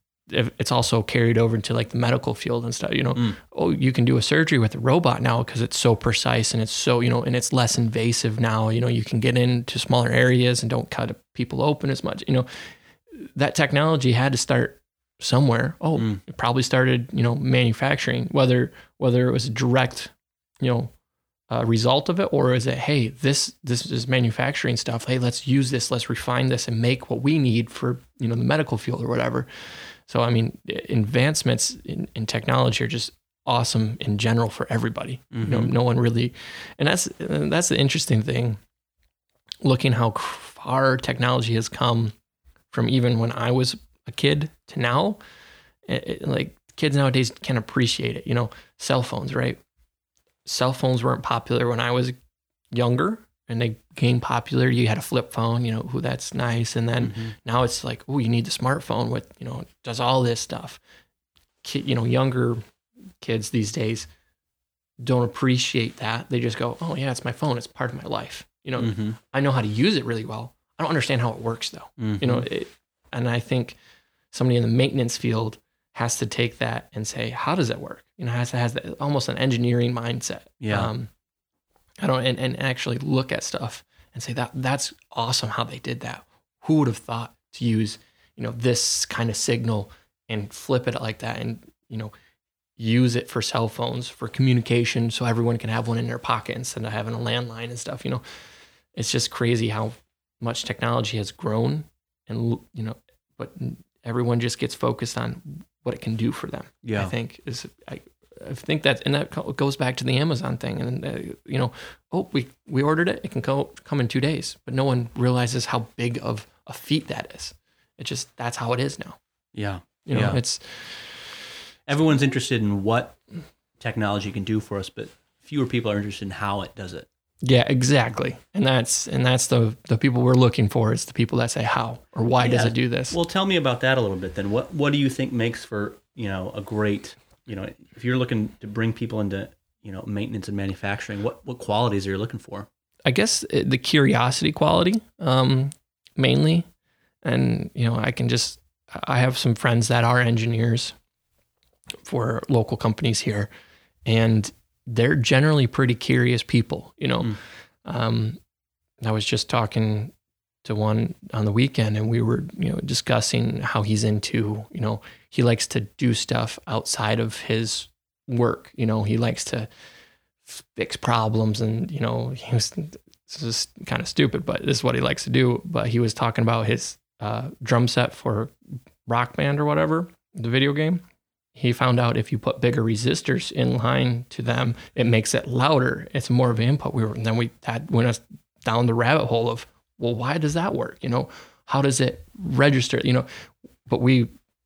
it's also carried over into like the medical field and stuff you know. Mm. oh you can do a surgery with a robot now because it's so precise and it's so you know and it's less invasive now you know. You can get into smaller areas and don't cut people open as much you know. That technology had to start somewhere. Oh Mm. it probably started you know manufacturing whether whether it was a direct you know uh, result of it or is it hey this this is manufacturing stuff. Hey let's use this. Let's refine this and make what we need for you know the medical field or whatever. So i mean advancements in, in technology are just awesome in general for everybody. You know Mhm. no one really and that's and that's the interesting thing. Looking how far technology has come from even when i was a kid to now it, it- like kids nowadays can appreciate it you know cell phones right? Cell phones weren't popular when i was younger and they became popular. You had a flip phone you know who that's nice and then Mhm. now it's like oh you need the smartphone with you know does all this stuff. Kid, you know younger kids these days don't appreciate that. They just go oh yeah it's my phone. It's part of my life. You know Mhm. i know how to use it really well. I don't understand how it works though. You know Mhm. it, and i think somebody in the maintenance field has to take that and say how does it work? You know has to has that, almost an engineering mindset. Yeah. um, i don't and, and actually look at stuff and say that that's awesome how they did that. Who would have thought to use you know this kind of signal and flip it like that and you know use it for cell phones for communication so everyone can have one in their pocket instead of having a landline and stuff you know? It's just crazy how much technology has grown and you know but everyone just gets focused on what it can do for them yeah. i think is i, I think that and that goes back to the amazon thing and uh, you know oh we we ordered it it can go come in two days but no one realizes how big of a feat that is it just that's how it is now yeah. you know Yeah. it's Everyone's interested in what technology can do for us, but fewer people are interested in how it does it. Yeah exactly. And that's and that's the the people we're looking for is the people that say how or why does it do this? Well, tell me about that a little bit then. What what do you think makes for, you know, a great, you know, if you're looking to bring people into, you know, maintenance and manufacturing, what what qualities are you looking for? I guess uh, the curiosity quality, um, mainly, and you know, I can just I have some friends that are engineers for local companies here, and they're generally pretty curious people. You know, Mm. um, I was just talking to one on the weekend, and we were you know discussing how he's into you know he likes to do stuff outside of his work. You know, he likes to fix problems and you know he was this is kind of stupid but this is what he likes to do but he was talking about his uh, drum set for rock band or whatever the video game he found out if you put bigger resistors in line to them it makes it louder. It's more of an input. We were and then we that went us down the rabbit hole of well why does that work? You know how does it register? You know but we